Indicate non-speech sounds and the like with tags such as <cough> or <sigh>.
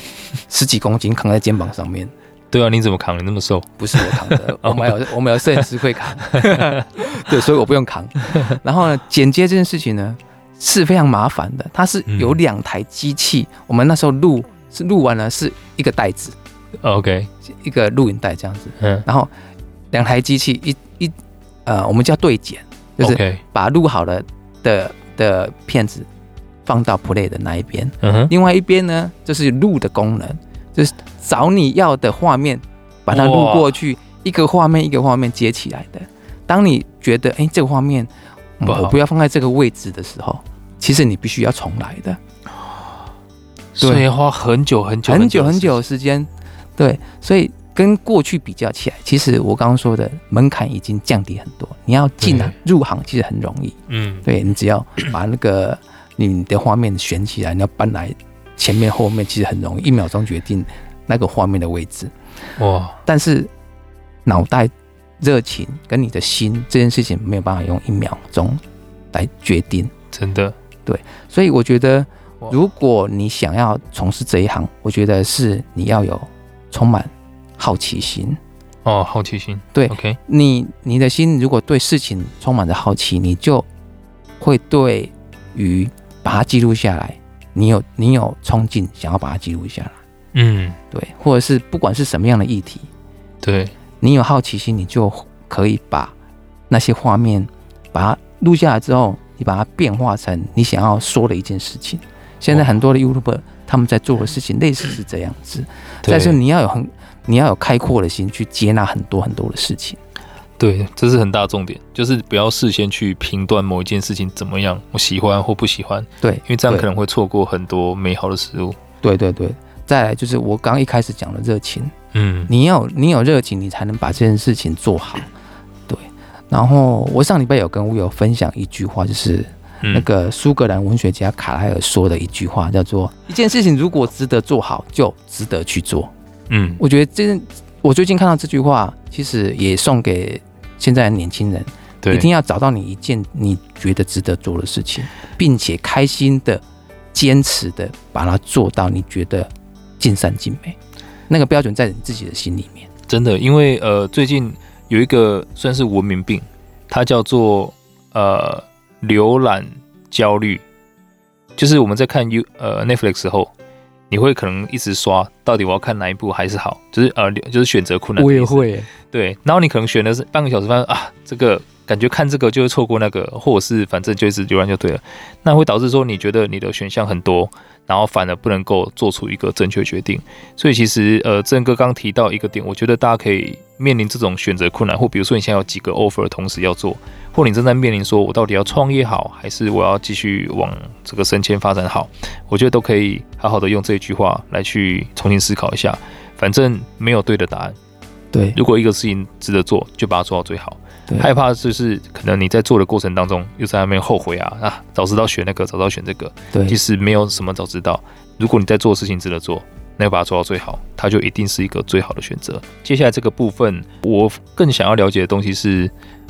十几公斤扛在肩膀上面，对啊，你怎么扛？你那么瘦？不是我扛 <laughs> 的，哦我们有我们有摄影师会扛， <laughs> 对，所以我不用扛。然后呢，剪接这件事情呢是非常麻烦的，它是有嗯两台机器，我们那时候录是录完了是一个袋子， OK，一个录影带这样子，嗯然后两台机器一一呃，我们叫对剪，就是，OK，把录好了的的片子放到 Play 的那一边，嗯哼，另外一边呢，就是录的功能，就是找你要的画面，把它录哇过去，一个画面一个画面接起来的。当你觉得哎、诶这个画面、嗯不好我不要放在这个位置的时候，其实你必须要重来的，所以要花很久很久很久很的久的时间。对，所以跟过去比较起来，其实我刚刚说的门槛已经降低很多。你要进来入行其实很容易。时间，嗯，对你只要把那个你的画面选起来，你要搬来前面后面，其实很容易，一秒钟决定那个画面的位置。哇，但是脑袋、热情跟你的心这件事情没有办法用一秒钟来决定。真的，所以我觉得哇，如果你想要从事这一行，我觉得是你要有充满好奇心。哦，好奇心，对，OK，你你的心如果对事情充满着好奇，你就会对于把它记录下来，你有你有冲劲，想要把它记录下来，嗯，对，或者是不管是什么样的议题，对，你有好奇心，你就可以把那些画面把它录下来之后，你把它变化成你想要说的一件事情。现在哇很多的 YouTuber 他们在做的事情类似是这样子，对但是你要有很你要有开阔的心去接纳很多很多的事情。对，这是很大重点，就是不要事先去评断某一件事情怎么样，我喜欢或不喜欢，对，因为这样对可能会错过很多美好的事物。对对对，再来就是我刚一开始讲的热情，嗯，你要你有热情，你才能把这件事情做好。对，然后我上礼拜有跟乌友分享一句话，就是嗯那个苏格兰文学家卡莱尔说的一句话，叫做“一件事情如果值得做好，就值得去做”。嗯，我觉得这我最近看到这句话，其实也送给现在的年轻人，对，一定要找到你一件你觉得值得做的事情，并且开心的、坚持的把它做到你觉得尽善尽美。那个标准在你自己的心里面。真的，因为呃，最近有一个算是文明病，它叫做呃浏览焦虑，就是我们在看 U 呃 Netflix 时候，你会可能一直刷，到底我要看哪一部还是好，就是呃就是选择困难。会，对，然后你可能选的是半个小时，发现啊，这个感觉看这个就会错过那个，或者是反正就是浏览就对了，那会导致说你觉得你的选项很多，然后反而不能够做出一个正确决定。所以其实呃，郑哥刚提到一个点，我觉得大家可以面临这种选择困难，或比如说你现在有几个 offer 同时要做，或你正在面临说我到底要创业好，还是我要继续往这个升迁发展好，我觉得都可以好好的用这一句话来去重新思考一下，反正没有对的答案。对如果一个事情值得做，就把它做到最好。对害怕就是可能你在做的过程当中，又在那边后悔啊啊，早知道选那个，早知道选这个。其对实没有什么早知道，如果你在做的事情值得做，那就把它做到最好，它就一定是一个最好的选择。接下来这个部分，我更想要了解的东西是，